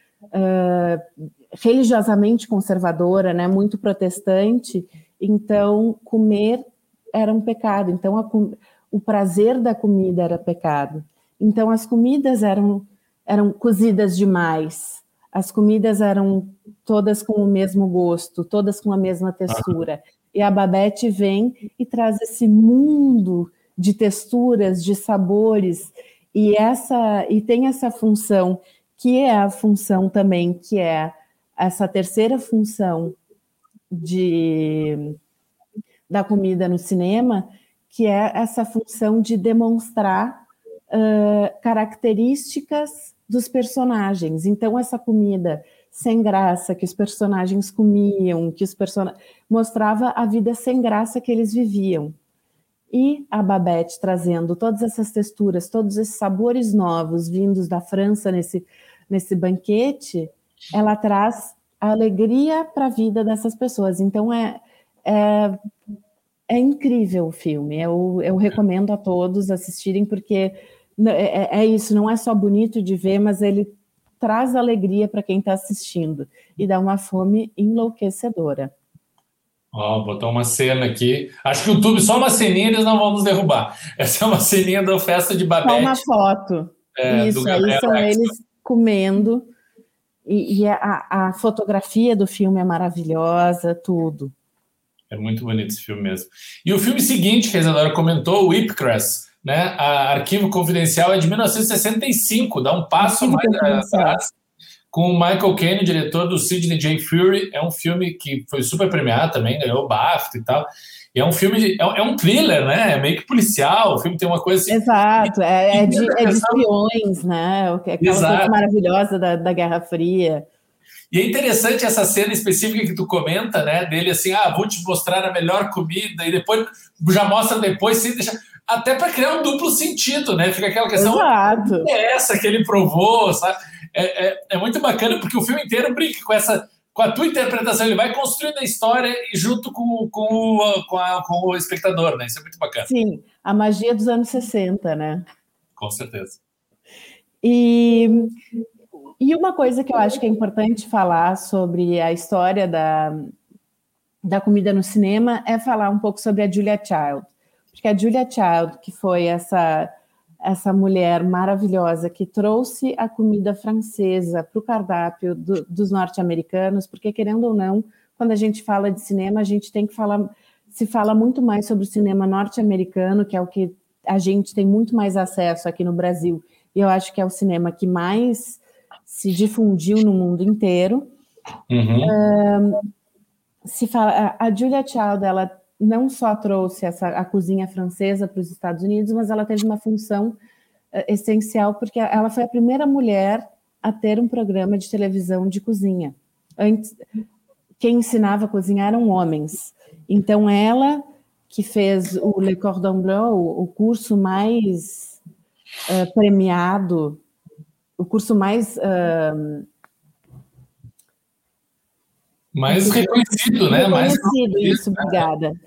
uh, religiosamente conservadora, né, muito protestante, então comer era um pecado, então a, o prazer da comida era pecado. Então as comidas eram, eram cozidas demais, as comidas eram todas com o mesmo gosto, todas com a mesma textura. E a Babette vem e traz esse mundo de texturas, de sabores, e essa e tem essa função que é a função também que é essa terceira função de da comida no cinema, que é essa função de demonstrar uh, características dos personagens. Então, essa comida sem graça que os personagens comiam, que os personagens mostrava a vida sem graça que eles viviam. E a Babette trazendo todas essas texturas, todos esses sabores novos vindos da França nesse, nesse banquete, ela traz a alegria para a vida dessas pessoas. Então é, é, é incrível o filme. Eu, eu recomendo a todos assistirem, porque é, é, é, isso, não é só bonito de ver, mas ele traz alegria para quem está assistindo e dá uma fome enlouquecedora. Ó, oh, botou uma cena aqui. Acho que o YouTube, só uma ceninha, eles não vão nos derrubar. Essa é uma ceninha da festa de Babette. Só uma foto. É, isso, aí são eles comendo. E, e a, a, fotografia do filme é maravilhosa, tudo. É muito bonito esse filme mesmo. E o filme seguinte que a Isadora comentou, o Ipcress, né? A Arquivo Confidencial é de 1965, dá um passo mais atrás, com o Michael Caine, diretor do Sidney J. Fury. É um filme que foi super premiado também, ganhou o BAFTA e tal. E é um filme, de, é, é, um thriller, né? É meio que policial. O filme tem uma coisa assim. Exato, é, é, de, é de espiões, né? Aquela Exato. coisa maravilhosa da, da Guerra Fria. E é interessante essa cena específica que tu comenta, né? Dele assim, ah, vou te mostrar a melhor comida, e depois já mostra depois, sem deixar até para criar um duplo sentido, né? Fica aquela questão Exato. é essa que ele provou, sabe? É, é, é, muito bacana porque o filme inteiro brinca com essa com a tua interpretação, ele vai construindo a história junto com, com, o, com, a, com o espectador, né? Isso é muito bacana. Sim, a magia dos anos 60, né? Com certeza. E, e uma coisa que eu acho que é importante falar sobre a história da, da comida no cinema é falar um pouco sobre a Julia Child. Porque a Julia Child, que foi essa essa mulher maravilhosa que trouxe a comida francesa para o cardápio do, dos norte-americanos, porque querendo ou não, quando a gente fala de cinema, a gente tem que falar, se fala muito mais sobre o cinema norte-americano, que é o que a gente tem muito mais acesso aqui no Brasil, e eu acho que é o cinema que mais se difundiu no mundo inteiro. Uhum. Um, se fala, a Julia Child, ela não só trouxe essa, a cozinha francesa para os Estados Unidos, mas ela teve uma função uh, essencial, porque ela foi a primeira mulher a ter um programa de televisão de cozinha. Antes, quem ensinava a cozinhar eram homens. Então, ela que fez o Le Cordon Bleu, o curso mais uh, premiado, o curso mais uh, mais reconhecido, né? Reconhecido, mais... isso, obrigada.